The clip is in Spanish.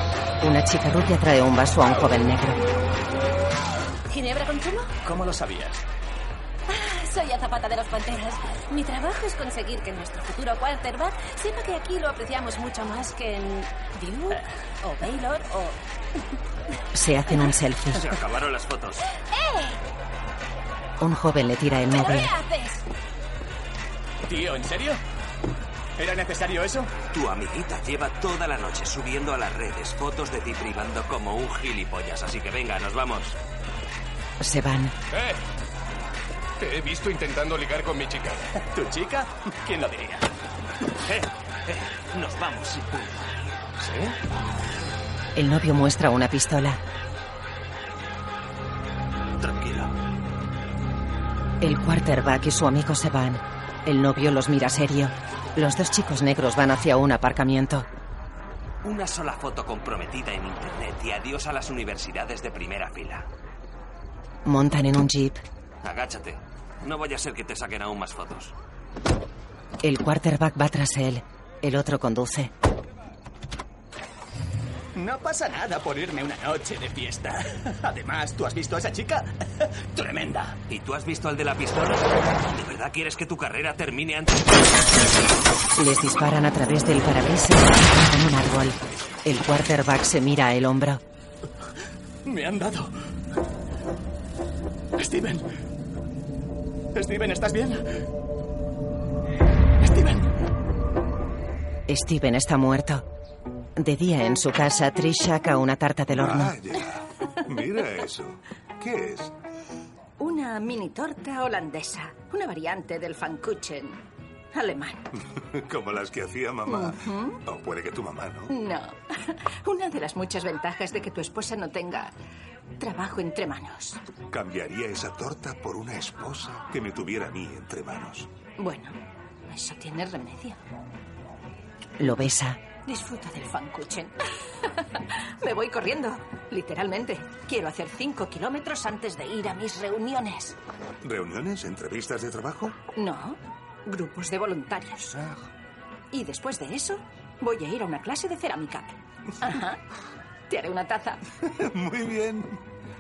Una chica rubia trae un vaso a un joven negro. ¿Ginebra con zumo? ¿Cómo lo sabías? Soy Azapata de los Panteras. Mi trabajo es conseguir que nuestro futuro quarterback sepa que aquí lo apreciamos mucho más que en Duke o Baylor o... Se hacen un selfie. Se acabaron las fotos. ¡Eh! Un joven le tira el móvil. ¿Qué haces? Tío, ¿en serio? ¿Era necesario eso? Tu amiguita lleva toda la noche subiendo a las redes fotos de ti privando como un gilipollas, así que venga, nos vamos. Se van. ¡Eh! Te he visto intentando ligar con mi chica. ¿Tu chica? ¿Quién lo diría? Eh, eh, nos vamos. ¿Sí? El novio muestra una pistola. Tranquilo. El quarterback y su amigo se van. El novio los mira serio. Los dos chicos negros van hacia un aparcamiento. Una sola foto comprometida en internet y adiós a las universidades de primera fila. Montan en un jeep. Agáchate. No vaya a ser que te saquen aún más fotos. El quarterback va tras él. El otro conduce. No pasa nada por irme una noche de fiesta. Además, ¿tú has visto a esa chica? Tremenda. ¿Y tú has visto al de la pistola? ¿De verdad quieres que tu carrera termine antes? Les disparan a través del parabrisas en un árbol. El quarterback se mira el hombro. Me han dado. Steven. Steven, ¿estás bien? Steven. Steven está muerto. De día en su casa, Trish saca una tarta del horno. Ah, Vaya, Ah, mira eso. ¿Qué es? Una mini torta holandesa. Una variante del fankuchen alemán. Como las que hacía mamá. Ujú. O puede que tu mamá, ¿no? No. Una de las muchas ventajas de que tu esposa no tenga trabajo entre manos. Cambiaría esa torta por una esposa que me tuviera a mí entre manos. Bueno, eso tiene remedio. Lo besa. Disfruta del fankuchen. Me voy corriendo, literalmente. Quiero hacer cinco kilómetros antes de ir a mis reuniones. ¿Reuniones? ¿Entrevistas de trabajo? No, grupos de voluntarios. Y después de eso, voy a ir a una clase de cerámica. Ajá. Te haré una taza. Muy bien.